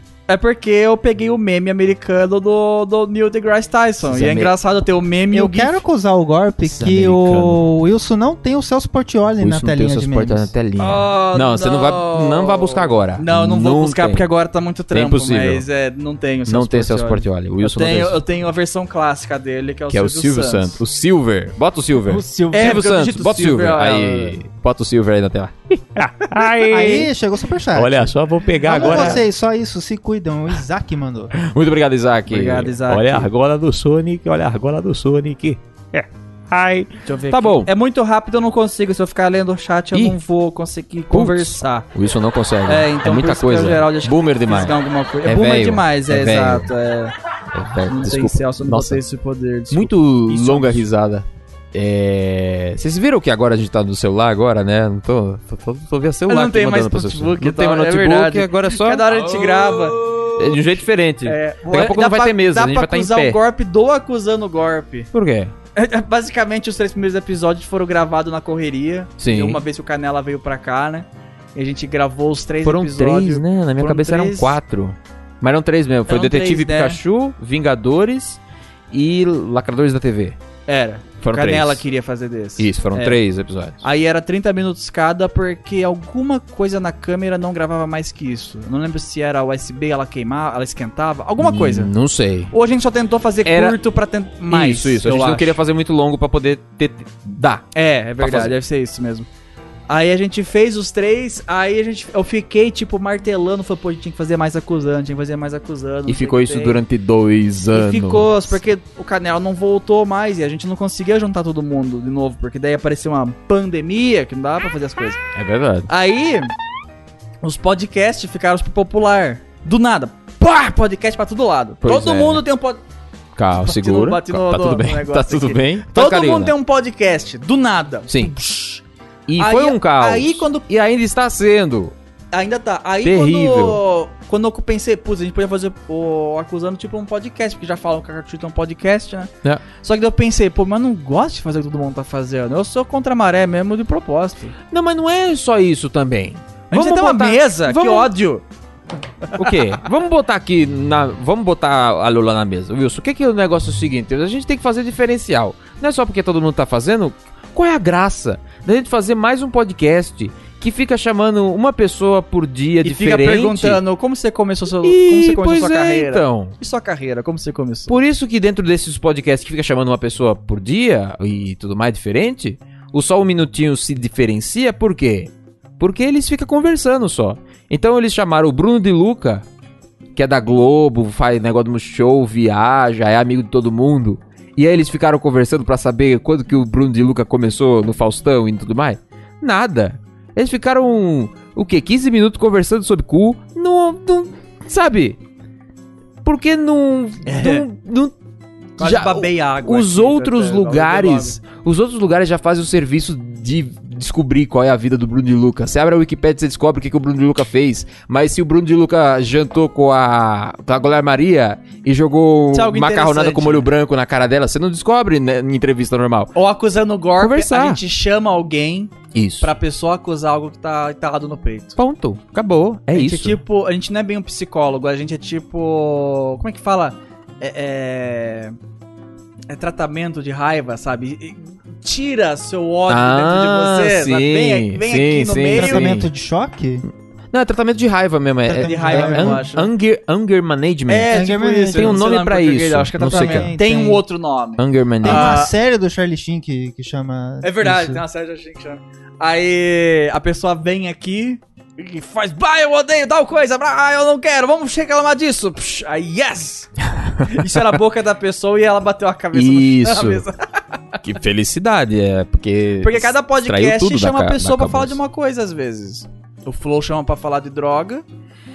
É porque eu peguei o meme americano do, do Neil deGrasse Tyson. Esses e é amer- engraçado ter o meme e um Eu o gif. quero acusar o golpe Esses que americanos. o Wilson não tem o Celso Portioli é Wilson na tem os telinha seus de portas na memes. telinha. Oh, não, você não vai, não vai buscar agora. Não, não vou buscar tem. porque agora tá muito É trampo, impossível. mas é, não tenho o Não Celso tem seus Portiolli. Portioli. O Eu Tipo, Wilson não tem tenho, seus- eu tenho a versão clássica dele, que é o, Que é o Silvio Santos. O Silver. Bota o Silver. O Silvio. É, Silvio porque eu Santos, digito ah, bota o Silver. Silver, aí, bota o Silver aí na tela. Aí chegou o superchat. Olha só, vou pegar Amo agora. vocês, só isso, se cuidam. O Isaac mandou. Muito obrigado, Isaac. Obrigado, Isaac. Olha a argola do Sonic, olha a argola do Sonic. É. Ai. Deixa eu ver Tá aqui. bom. É muito rápido, eu não consigo. Se eu ficar lendo o chat, eu Ih. não vou conseguir conversar. O Wilson não consegue. É, então É por muita isso que o coisa. Geraldo acho que Boomer demais. Fisgar alguma coisa. É, É boomer velho, demais, é, é velho. exato. é. É, é, Não tem desculpa. Celso, não Nossa. tem esse poder. desculpa. Muito Isso. um longa risada. É... Vocês viram que agora a gente tá no celular agora, né? Não tô, tô, tô, tô vendo celular Eu não aqui tenho mandando mais pra vocês. notebook e Não tem tal, mais é notebook, verdade. agora é só... Cada hora a gente grava. É de um jeito diferente. É, Daqui a pouco não vai ter mesa, a gente vai pra tá em acusar pé. o golpe do acusando o golpe. É, Por quê? Basicamente, os três primeiros episódios foram gravados na correria. Sim. E uma vez que o Canela veio pra cá, né? E a gente gravou os três Foram episódios. três, né? Na minha Foram cabeça eram três. quatro. Mas eram três mesmo. Foi Eram Detetive três, né? Pikachu, Vingadores e Lacradores da TV. Era. Foram Canela três. queria fazer desse. Isso, foram É. três episódios. Aí era 30 minutos cada, porque alguma coisa na câmera não gravava mais que isso. Eu Não lembro se era USB, ela queimava, ela esquentava, alguma Hum, coisa. Não sei. Ou a gente só tentou fazer Era- curto pra tentar mais. isso, isso. A eu gente não acho. queria fazer muito longo pra poder ter... dar. É, é verdade, fazer. deve ser isso mesmo. Aí a gente fez os três, aí a gente, eu fiquei, tipo, martelando, falei, pô, a gente tinha que fazer mais acusando, tinha que fazer mais acusando. não E sei ficou o que isso tem. durante dois E anos. ficou, porque o canal não voltou mais e a gente não conseguia juntar todo mundo de novo, porque daí apareceu uma pandemia que não dava pra fazer as coisas. É verdade. Aí, os podcasts ficaram super popular. Do nada, pá, podcast pra todo lado. Pois todo é. mundo tem um podcast. Calma, Bati no- segura. bati no- tá no- tudo no bem. negócio Tá tudo aqui. bem. Todo Tá, Karina? mundo tem um podcast, do nada. Sim. E Aí- foi um caos. Aí quando E ainda está sendo. Ainda tá. Aí Terrível. quando. Quando eu pensei, putz, a gente podia fazer o Acusando tipo um podcast, porque já falam que a Cartucho é um podcast, né? É. Só que daí eu pensei, pô, mas eu não gosto de fazer o que todo mundo tá fazendo. Eu sou contra a maré mesmo de propósito. Não, mas não é só isso também. A gente tem uma mesa, que vamos- ódio. O quê? Vamos botar aqui na. Vamos botar a Lula na mesa. Wilson, o que, que é o negócio seguinte? A gente tem que fazer diferencial. Não é só porque todo mundo tá fazendo. Qual é a graça da gente fazer mais um podcast que fica chamando uma pessoa por dia E fica diferente? perguntando como você começou sua, como E, você começou pois sua é, carreira. então. E sua carreira, como você começou? Por isso que dentro desses podcasts que fica chamando uma pessoa por dia e tudo mais diferente, o só um minutinho se diferencia, por quê? Porque eles ficam conversando só. Então eles chamaram o Bruno de Luca, que é da Globo, faz negócio no show, viaja, é amigo de todo mundo. E aí eles ficaram conversando pra saber quando que o Bruno de Luca começou no Faustão e tudo mais. Nada. Eles ficaram um, o quê? 15 minutos conversando sobre cu. Não, não sabe? Porque não, não, não Quase já- babei água. Os aqui, outros até- lugares, os outros lugares já fazem o serviço de descobrir qual é a vida do Bruno de Luca. Você abre a Wikipedia, você descobre o que, que o Bruno de Luca fez. Mas se o Bruno de Luca jantou com a, com a Glória Maria e jogou Isso é algo macarronada com interessante, molho branco na cara dela, você não descobre né, em entrevista normal. Ou acusando o golpe, Conversar. a gente chama alguém Isso. pra pessoa acusar algo que tá entalado no peito. Ponto. Acabou. É a gente isso. É tipo, a gente não é bem um psicólogo, a gente é tipo. Como é que fala? É. é- é tratamento de raiva, sabe? E- e Tira seu ódio Ah, dentro de você, sabe? sim, Vem, vem sim, aqui no sim, meio. sim. Tratamento de choque? Não, é tratamento de raiva mesmo. É, Tratamento é, de raiva é mesmo, an- eu acho. anger, anger management. É, Tem tipo um isso. nome eu não sei o pra português, isso. eu Acho que é Não sei tratamento. quem. Tem um Tem. outro nome. Anger Tem management. Ah. uma série do Charlie Sheen que, que chama. É verdade, isso. tem uma série de Ashton que chama. Aí a pessoa vem aqui e faz, bah, eu odeio tal coisa, ah, eu não quero, vamos reclamar disso. Psh, aí, yes! Isso era a boca da pessoa e ela bateu a cabeça no Isso. na mesa. Que felicidade, é. Porque. Porque cada Extraiu tudo podcast chama da a ca- pessoa da pra falar de cabeça. uma coisa às vezes. O Flow chama pra falar de droga,